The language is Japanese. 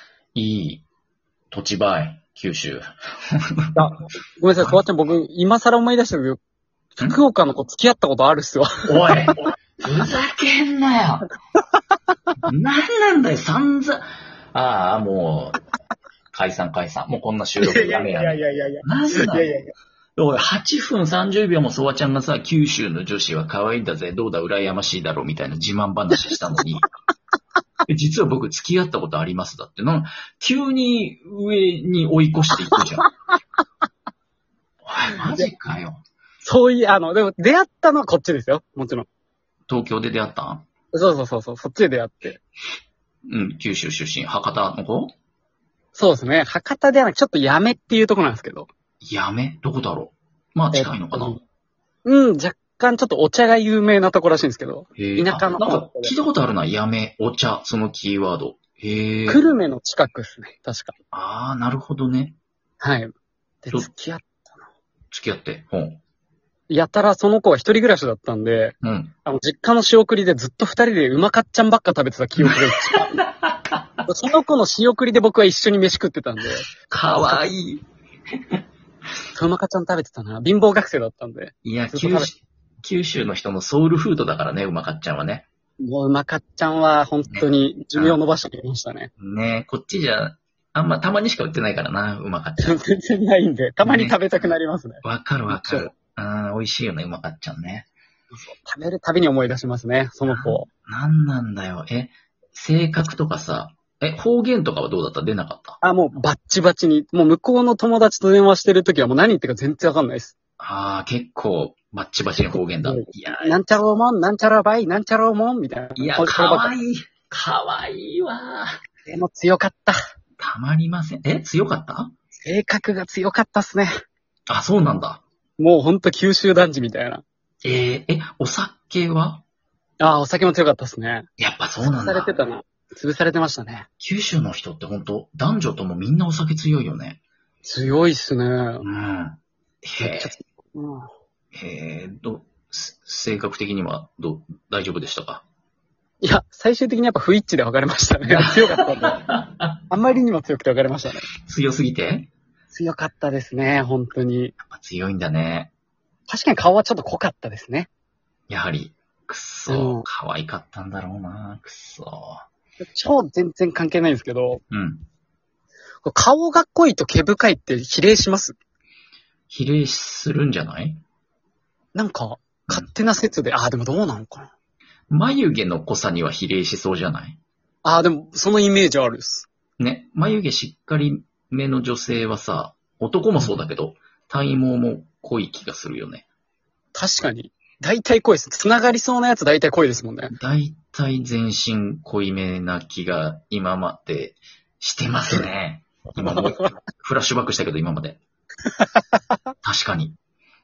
いい、土地ばい、九州。ごめんなさい、そばちゃん僕、今更思い出したけど、福岡の子付き合ったことあるっすわ。おい、ふざけんなよ。なんなんだよ、散々。ああ、もう、解散解散。もうこんな収録やめやめ。やいやいや。マジだよ。やいや。おい、8分30秒もソワちゃんがさ、九州の女子は可愛いんだぜ、どうだ、羨ましいだろ、みたいな自慢話したのに。 え実は僕付き合ったことありますだってなんか急に上に追い越していく じゃん。おい、マジかよ。そういう、あの、でも出会ったのはこっちですよ。もちろん。東京で出会ったそうそうそうそう、そっちで出会って。うん、九州出身、博多の子そうですね。博多ではなく、ちょっとやめっていうところなんですけど。やめどこだろうまあ近いのかえなっ、とうん、若干ちょっとお茶が有名なところらしいんですけど、へえ田舎のあなんか聞いたことあるな。やめ、お茶、そのキーワード。へえ。久留米の近くですね、確か。ああ、なるほどね。はい。で、そう付き合っ付き合って。ほう。やたらその子は一人暮らしだったんで、うん。あの、実家の仕送りでずっと二人でうまかっちゃんばっか食べてた記憶 が。その子の仕送りで僕は一緒に飯食ってたんで、かわいい。うまかっちゃん食べてたな。貧乏学生だったんで、いや、ずっと食九べ州、九州の人のソウルフードだからね、うまかっちゃんはね。もううまかっちゃんは本当に寿命を伸ばしてくれましたね。ねこっちじゃ、あんま、たまにしか売ってないからな、うまかっちゃん。全然ないんで、たまに食べたくなりますね。わかるわかる。ああ、美味しいよね、うまかっちゃんね。食べるたびに思い出しますね、その子。なんなんだよ。え、性格とかさ、え、方言とかはどうだった出なかったあ、もうバッチバチに、もう向こうの友達と電話してるときはもう何言ってるか全然わかんないです。ああ、結構、バッチバチの方言だ。うんいや、なんちゃらおもん、なんちゃらばい、なんちゃらおもん、みたいな。いや、こかばっかわいい。かわいいわ。でも強かった。たまりません。え、強かった性格が強かったっすね。あ、そうなんだ。もうほんと九州男児みたいな。えーえ、お酒はああ、お酒も強かったっすね。やっぱそうなん潰されだて。たな。潰されてましたね。九州の人って本当男女ともみんなお酒強いよね。強いっすね。うん。へえ、うんへえ、ど、す性格的には、ど、大丈夫でしたかいや、最終的にやっぱ不一致で分かれまし たね。強かったんで。あまりにも強くて分かれましたね。強すぎて強かったですね、本当に。やっぱ強いんだね。確かに顔はちょっと濃かったですね。やはり、くっうそん、可愛かったんだろうな、くっそ。超全然関係ないんですけど、うん。これ顔が濃いと毛深いって比例します比例するんじゃないなんか、勝手な説で、ああ、でもどうなのかな。眉毛の濃さには比例しそうじゃないああ、でもそのイメージあるっす。ね、眉毛しっかり目の女性はさ、男もそうだけど、体毛も濃い気がするよね。確かに。大体濃いです。繋がりそうなやつ大体濃いですもんね。だいたい全身濃いめな気が今までしてますね。今もうフラッシュバックしたけど今まで。確かに。